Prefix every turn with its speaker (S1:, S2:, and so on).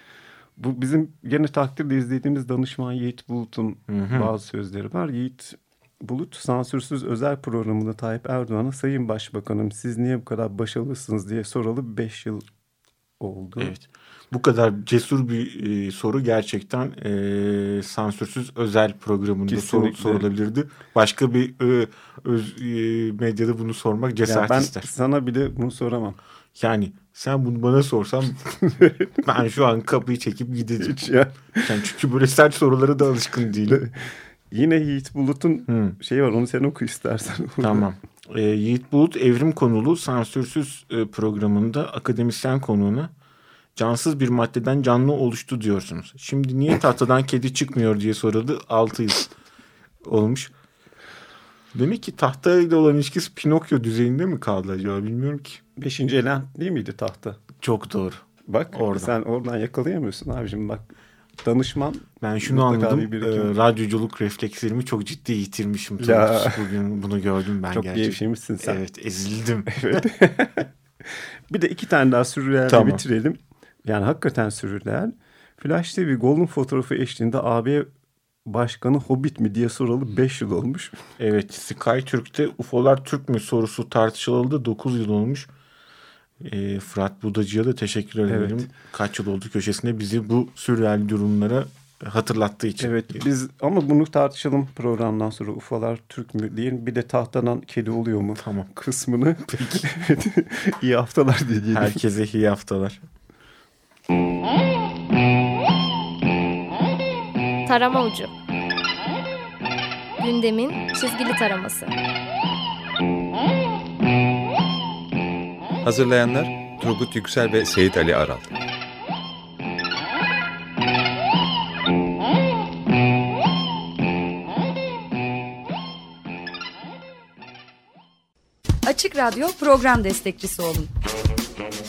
S1: Bu bizim gene takdirle izlediğimiz danışman Yiğit Bulut'un bazı sözleri var. Yiğit Bulut sansürsüz özel programında Tayyip Erdoğan'a Sayın Başbakanım siz niye bu kadar başarılısınız diye soralı 5 yıl oldu.
S2: Evet. Bu kadar cesur bir e, soru gerçekten e, sansürsüz özel programında
S1: Kesinlikle.
S2: sorulabilirdi. Başka bir e, öz, e, medyada bunu sormak cesaret
S1: ben
S2: ister.
S1: sana bile bunu soramam.
S2: Yani sen bunu bana sorsan ben şu an kapıyı çekip gideceğim.
S1: Hiç ya.
S2: Yani çünkü böyle sert sorulara da alışkın değilim.
S1: Yine Yiğit Bulut'un
S2: Hı.
S1: şeyi var onu sen oku istersen.
S2: Tamam. Ee, Yiğit Bulut Evrim konulu sansürsüz e, programında akademisyen konuğuna cansız bir maddeden canlı oluştu diyorsunuz. Şimdi niye tahtadan kedi çıkmıyor diye soruldu. 6 yıl olmuş. Demek ki tahtayla olan ilişkisi Pinokyo düzeyinde mi kaldı acaba bilmiyorum ki.
S1: Beşinci elen değil miydi tahta?
S2: Çok doğru.
S1: Bak
S2: Oradan.
S1: sen oradan yakalayamıyorsun abicim bak. Danışman
S2: Ben şunu anladım.
S1: bir
S2: e, radyoculuk reflekslerimi çok ciddi yitirmişim.
S1: Ya.
S2: Bugün bunu gördüm ben
S1: çok
S2: gerçekten.
S1: gevşemişsin sen.
S2: Evet ezildim.
S1: Bir de iki tane daha sürreal
S2: Tamam.
S1: bitirelim. Yani hakikaten sürreal. Flash TV Golden fotoğrafı eşliğinde AB Başkanı Hobbit mi diye soralı 5 yıl olmuş.
S2: Evet Sky Türk'te UFO'lar Türk mü sorusu tartışılalı 9 yıl olmuş. Ee, Fırat Budacı'ya da teşekkür ederim.
S1: Evet.
S2: Kaç yıl oldu köşesinde bizi bu sürreal durumlara hatırlattığı için.
S1: Evet biz ama bunu tartışalım programdan sonra UFO'lar Türk mü diyelim. Bir de tahtadan kedi oluyor mu
S2: Tamam.
S1: kısmını. Evet. İyi haftalar diyelim.
S2: Herkese iyi haftalar.
S3: Tarama ucu. Gündemin çizgili taraması.
S4: Hazırlayanlar Turgut Yüksel ve Seyit Ali Aral.
S5: Açık Radyo program destekçisi olun.